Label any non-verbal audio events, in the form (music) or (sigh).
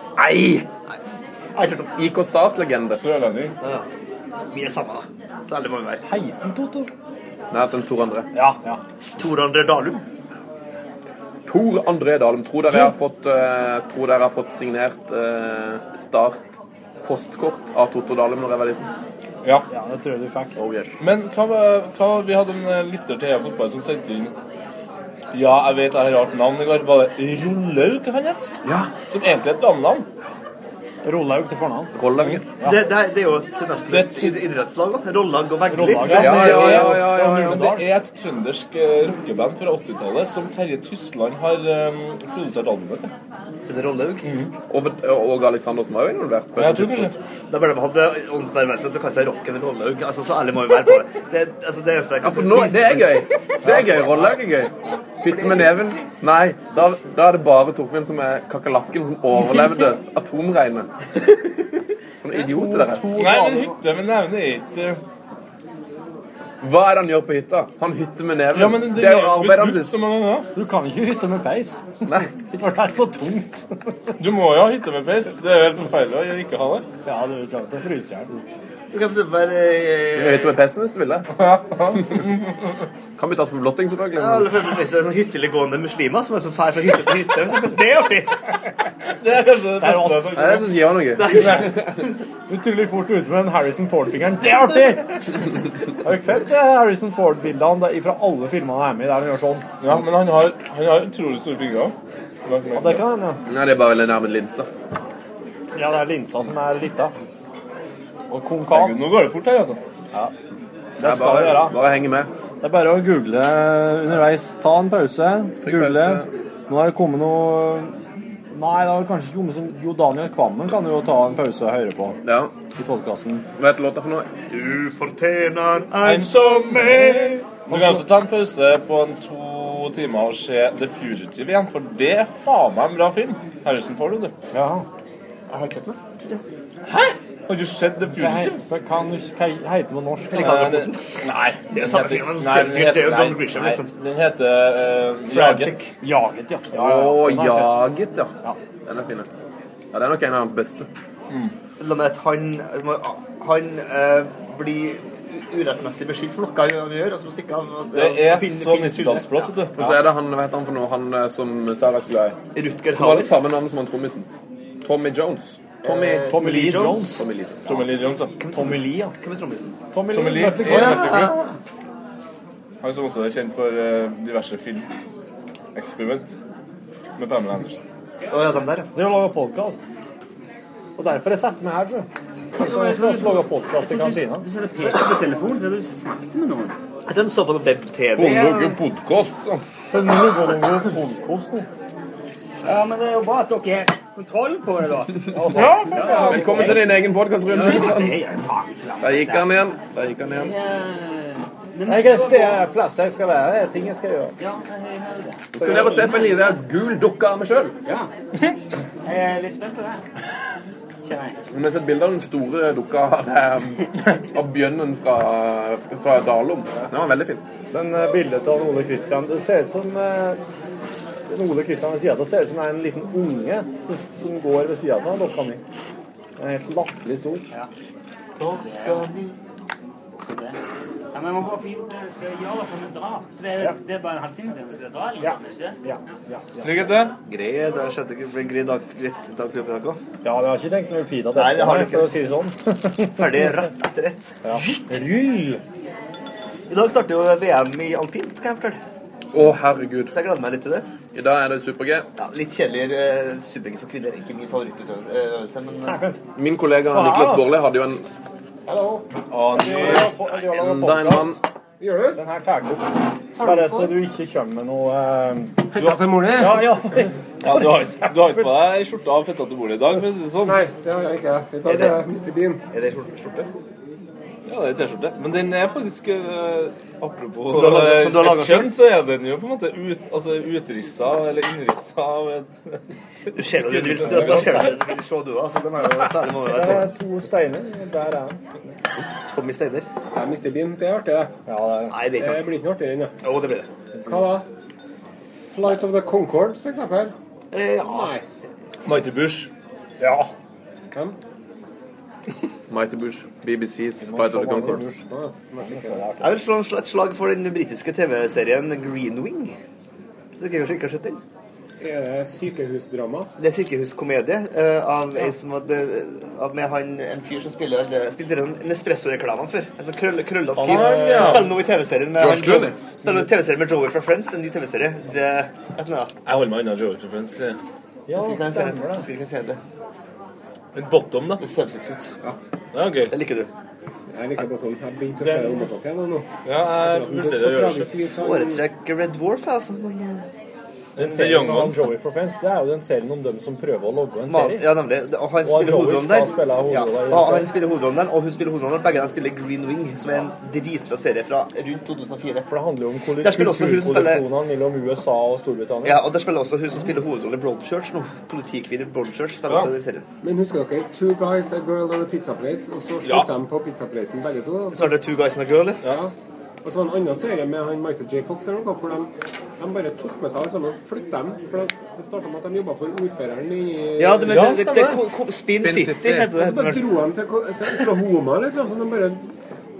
Nei! Nei. om. IK Start-legende. Sørlending. Ja, ja. Vi er samme, da. Så ærlig må vi være. Heiten Toto? Nei, den Tor André. Ja, ja. Tor André Dalum. Tor André Dalum. Tror dere jeg har fått, uh, tror dere har fått signert uh, Start postkort av Totto Dalum når jeg var liten? Ja. ja, det tror jeg du fikk. Oh, yes. Men hva, hva Vi hadde en eh, lytter til EA Fotball som sendte inn Ja, jeg vet jeg har rart navn i går. Var det Rollaug han het? Ja. Som egentlig er et damnavn. Rollaug til fornavn. Ja. Det, det, er- det er jo til nesten et idrettslag, da. Rollag og Veggli. Ja, ja, ja, ja, ja, ja, ja. Men det er et trøndersk eh, rockeband fra 80-tallet som Terje Tysland har um, produsert albumet til. Så det er Rollaug. Og, og Alexandersen var jo involvert. på Men jeg tror kanskje Da hadde de hatt åndsnærmest at det kan seg rocken Rollaug. Altså, så ærlig må vi være på det. Det, er- altså, det eneste jeg Ja, for nå, det er gøy. Det er gøy. Rollaug er gøy. Hytte med neven. Nei, da, da er det bare Torfinn som er kakerlakken som overlevde atomregnet. (laughs) Noen idioter dere er. Nei, men hytte med nevne er ikke Hva er det han gjør på hytta? Han hytter med neven. Ja, men det, det er jo arbeidet hans. Du kan ikke hytte med peis. Nei. (laughs) For det er så tungt. Du må jo ha hytte med peis. Det er jo helt forferdelig å ikke ha det. Ja, du er klart å fryse i hjel. Du kan se være Høyt med pesten hvis du vil det. (laughs) Kan bli tatt for blotting, selvfølgelig. ja, eller for det er sånn hytteligående muslimer som er så fær fra hytte til hytte. Det er artig! Det er kanskje det Det er beste Nei, det syns jeg var noe. Utrolig fort ute med den Harrison Ford-fingeren. Det er artig! Har du ikke sett eh, Harrison Ford-bildene fra alle filmene han er med i der han gjør sånn? Ja, men han har, han har utrolig store fingre. Ja, det kan han, ja. Nei, det er bare veldig nærme linsa. Ja, det er linsa som er lita. Og konkav. Nå går det fort her, altså. Ja. Det Det skal vi gjøre. bare, henge med. Det er bare å google underveis. Ta en pause. Trykk Google. pause. Nå har det kommet noe Nei, det har kanskje ikke kommet som Jo, Daniel Kvammen kan jo ta en pause og høre på Ja. i podkasten. Hva heter låta for noe? Du fortjener En som meg. Du kan også ta en pause på en to timer og se The Fugitive igjen, for det er faen meg en bra film. Harrison får du, du. Ja. Jeg har ikke sett den. jeg. Har du sett The Fugitive? hva kan du den på norsk? Eller da? hva Nei, det. Er samme filmen, nei, den er heter- nei, nei, liksom. Den heter uh, Jaget. Jaget, ja. ja, Å, ja den ja. Jaget, ja. Ja. Den er fin. Ja, det er nok en av hans beste. La meg at han, han uh, blir urettmessig beskyldt for noe han gjør, og så må stikke av. og- Det er finne- så skyldige. vet du. Og så er det han, hva heter han for noe, han eh, som Sarah er så glad i. Rutger Som har Hauer. det samme navnet som han trommisen. Tommy Jones. Tommy, Eh, Tommy Lee Jones. Tommy Lee Jones. Tommy Lee Jones, ja. Tommy Lee, ja. Hvem er trommisen? Tommy Tommy Lee. Lee. Mötley Ja. Han som også er kjent for eh, diverse filmeksperiment med Pamela Andersen. Å ja, den der, ja. Det er å lage podkast. Og derfor jeg setter meg her, tror Jeg skal lage podkast i kantina. Du setter Peter peker på telefonen, så du snakket med noen. Den så på web-TV. Bongo podkast, så. Ja, men det er jo bra at dere kontroll på det, da. Velkommen til din egen podkast, Rune. Det Nilsson. er jo faen ikke langt. Der gikk han igjen. Der gikk han igjen. Jeg kan se plass jeg skal være, det er ting jeg skal gjøre. Ja, jeg hører det. Skal dere se på en liten gul dukke av meg sjøl? Ja. Jeg er litt spent på det. Men jeg. Vi har sett bilde av den store dukka av, bjørnen fra, fra Dalom. Den var veldig fin. Den eh, bildet av Ole Kristian Det ser ut som eh, den Ole Kristian ved sida av ser ut som det er en liten unge som, som går ved sida av dokka mi. Den er helt latterlig stor. Ja, men man må bare finne ut det jeg skal gjøre før vi drar. For det er, det er bare en halvtime til vi skal dra, liksom. ikke? Ja, ja, ja. Ligger det? Grei, det har skjedd ikke en grei dag, greit dag i dag òg. Ja, vi har ikke tenkt noe repeat til Nei, det har vi dette, ikke. for å si det sånn. (laughs) Ferdig rett etter ett. Ja. Rull! I dag starter jo VM i alpint, kan jeg fortelle. Å, herregud. Så jeg gleder meg litt til det. I dag er det super-G. Ja, litt kjedelig uh, super-G for kvinner. Ikke min favorittøvelse, men uh. Min kollega Faen. Niklas Borle, hadde jo en Hallo. Enda en mann. Gjør du? Den her tar jeg opp. Bare så du ikke kommer med noe uh... Fetta til mora di? Ja, ja. Ja, du har, du har ikke på deg skjorta av fetta til bordet i dag, for å si det sånn. Nei, det har jeg ikke. I dag Er det- Mr. Bean. Er det skjorte? skjorte? Ja, det er T-skjorte. Men den er faktisk uh, Apropos Så laget- et kjønn, så er den jo på en måte ut, altså, utrissa eller innrissa av et Du ser jo det, du, vil se du altså, den er jo særlig må Der er to steiner. Der er den. Tommy Steiner. Det er Mr. Bean. Det er artig, det. Ja, det er Nei, det er Det blir ikke noe artigere enn det. Jo, det blir det. Hva da? Flight of the Concords, for eksempel? Eh, ja. Nei. Mighty Bush. Ja. Hvem? Mighty Bush. BBCs Flight of the Concords. Ah, jeg vil slå et slag for den britiske TV-serien Green Wing. Hvis dere ikke har sett den? Er det sykehusdrama? Det er sykehuskomedie uh, av, som hadde, av med han, en fyr som spiller alle- spilte den Nespresso-reklamene før. En sånn krøll, krøllete kis. er- ja. Han spiller nå i TV-serien med George han Spiller i TV-serien med Joey fra Friends, en ny TV-serie. Er. Jeg holder meg unna Joey fra Friends. Ja, Ja, stemmer det. En bottom, da. En Substitute. Ja, gøy. Det liker du. Jeg liker bottom. Jeg har begynt å se om igjen nå. Ja, jeg vurderer å gjøre det. det. Foretrekker Red Dwarf, altså. Den The serien da. Joey for Friends, det er jo den serien om dem som prøver å logge en serie. ja, nemlig. Og han spiller hovedrollen der. Ja, og han spiller hovedrollen der, og hun spiller hovedrollen der. Begge de spiller Green Wing, som er en dritbra serie fra rundt 2004. For det handler jo om kulturkollisjonene mellom USA og Storbritannia. Ja, og der spiller også hun som spiller hovedrollen i Broadchurch nå. Politikvinne Broadchurch spiller Ja. også den serien. Men husker dere Two Guys, A Girl and a Pizza Place? Og så Ja. slutter de på Pizza pizzaplacen begge to. Så er det Two Guys and a Girl, ja. Og så var det en annen serie med han Michael J. Fox eller noe, hvor de, de bare tok med seg alle sammen og flyttet dem. For det, det starta med at de jobba for ordføreren i Ja, det, men, det, det, det, ko- ko- Spin, Spin City, City. heter Og så bare dro de til, til Oklahoma eller noe sånt. De bare